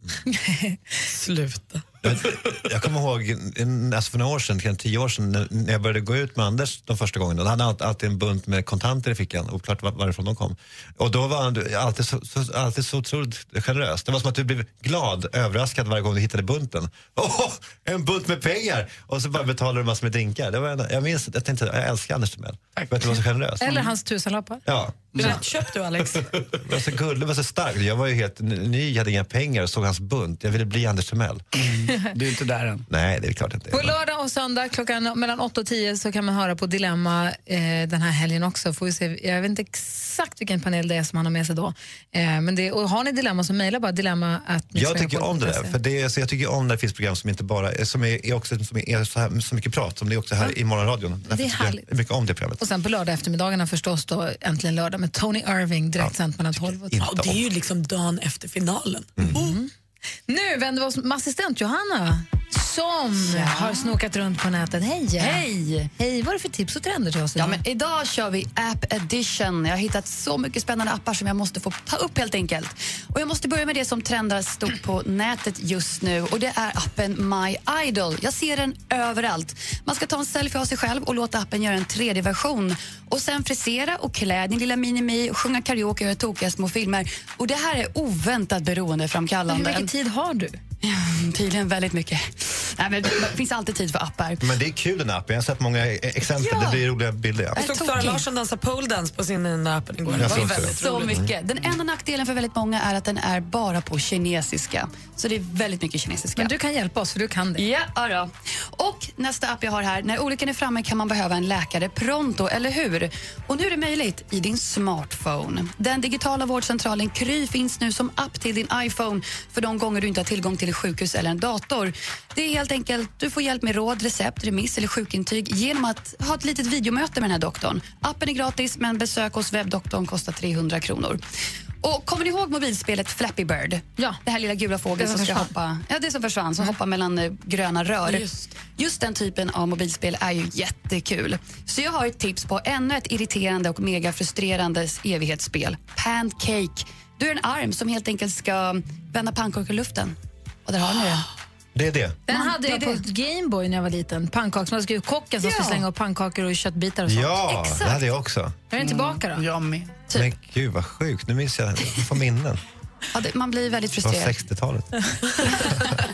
Sluta. Jag kommer ihåg, en- alltså för några år sedan, kanske tio år sedan, när- när jag började gå ut med Anders de första gångerna. Då hade han alltid- alltid en bunt med kontanter i fickan, oklart var- varifrån de kom. Och då var han alltid så, så, alltid så otroligt generös. Det var som att du blev glad, överraskad varje gång du hittade bunten. Åh, en bunt med pengar! Och så bara betalade du massor med drinkar. Det var, en- jag minns, jag tänkte, jag älskar Anders Timell. För att du var så generös. Eller hans tusenlappar. Ja. Köp du Alex. Du var så gullig, du var så stark. Jag var ju helt ny, jag hade inga pengar och såg hans bunt. Jag ville bli Anders Timell. Du är inte där än. Nej, det är klart inte. På lördag och söndag klockan mellan 8 och 10 så kan man höra på Dilemma eh, den här helgen också. Får vi se. Jag vet inte exakt vilken panel det är som han har med sig då. Eh, men det, och har ni dilemma så mejla bara dilemma att Jag tycker om det där. För det, är- så jag tycker om när det finns program som inte bara är- som är, är också, som är så, här, så mycket prat som det är också här i morgonradion. Därför tycker jag härligt. mycket om det programmet. Och sen på lördag eftermiddagarna förstås då Äntligen lördag med Tony Irving direkt sänt mellan 12 och 12. inte Ja, det är om. ju liksom dagen efter finalen. Mm. Nu vänder vi oss med assistent Johanna som har snokat runt på nätet. Hej! Hej! Hej, vad är det för tips och trender till oss Ja, idag? men idag kör vi App Edition. Jag har hittat så mycket spännande appar som jag måste få ta upp helt enkelt. Och jag måste börja med det som trendar stort på nätet just nu och det är appen My Idol. Jag ser den överallt. Man ska ta en selfie av sig själv och låta appen göra en 3D-version och sen frisera och klä din lilla mini-mi, sjunga karaoke och göra tokiga små filmer. Och det här är oväntat beroendeframkallande. Hur mycket tid har du? Tydligen väldigt mycket. Nej, men det finns alltid tid för appar. Men det är kul den här appen. Jag har sett många eh, exempel. Ja. Det blir roliga bilder. ja. Jag såg Sara Larsson dansa pole dance på sin nya appen igår. Jag Det var såg ju också väldigt så roligt. mycket. Den enda nackdelen för väldigt många är att den är bara på kinesiska. Så det är väldigt mycket kinesiska. Men du kan hjälpa oss, för du kan det. Ja, ja då. Och nästa app jag har här. När olyckan är framme kan man behöva en läkare pronto, eller hur? Och nu är det möjligt i din smartphone. Den digitala vårdcentralen Kry finns nu som app till din iPhone för de gånger du inte har tillgång till ett sjukhus eller en dator. Det är helt enkelt, du får hjälp med råd, recept, remiss eller sjukintyg genom att ha ett litet videomöte med den här doktorn. Appen är gratis, men besök hos webbdoktorn kostar 300 kronor. Och Kommer ni ihåg mobilspelet Flappy Bird? Ja. Det här lilla gula fågeln Det som som ska försvann. hoppa. Ja, det som försvann, som Mm. hoppar mellan eh, gröna rör. Just. den typen av mobilspel är ju jättekul. Så jag har ett tips på ännu ett irriterande och mega frustrerande evighetsspel. Pancake. Du är en arm som helt enkelt ska vända pannkakor i luften. Och där har ni den. Det är det. Den Man, hade det jag är på det. Gameboy när jag var liten. Pannkaks, man skulle, kocken som Ja. skulle slänga upp pannkakor och köttbitar och sånt. Ja, Exakt. det hade jag också. Mm. Är den tillbaka då? Jag med. Men gud vad sjukt. Nu minns jag. Jag får minnen. Ja, det, man blir väldigt Från frustrerad. 60-talet.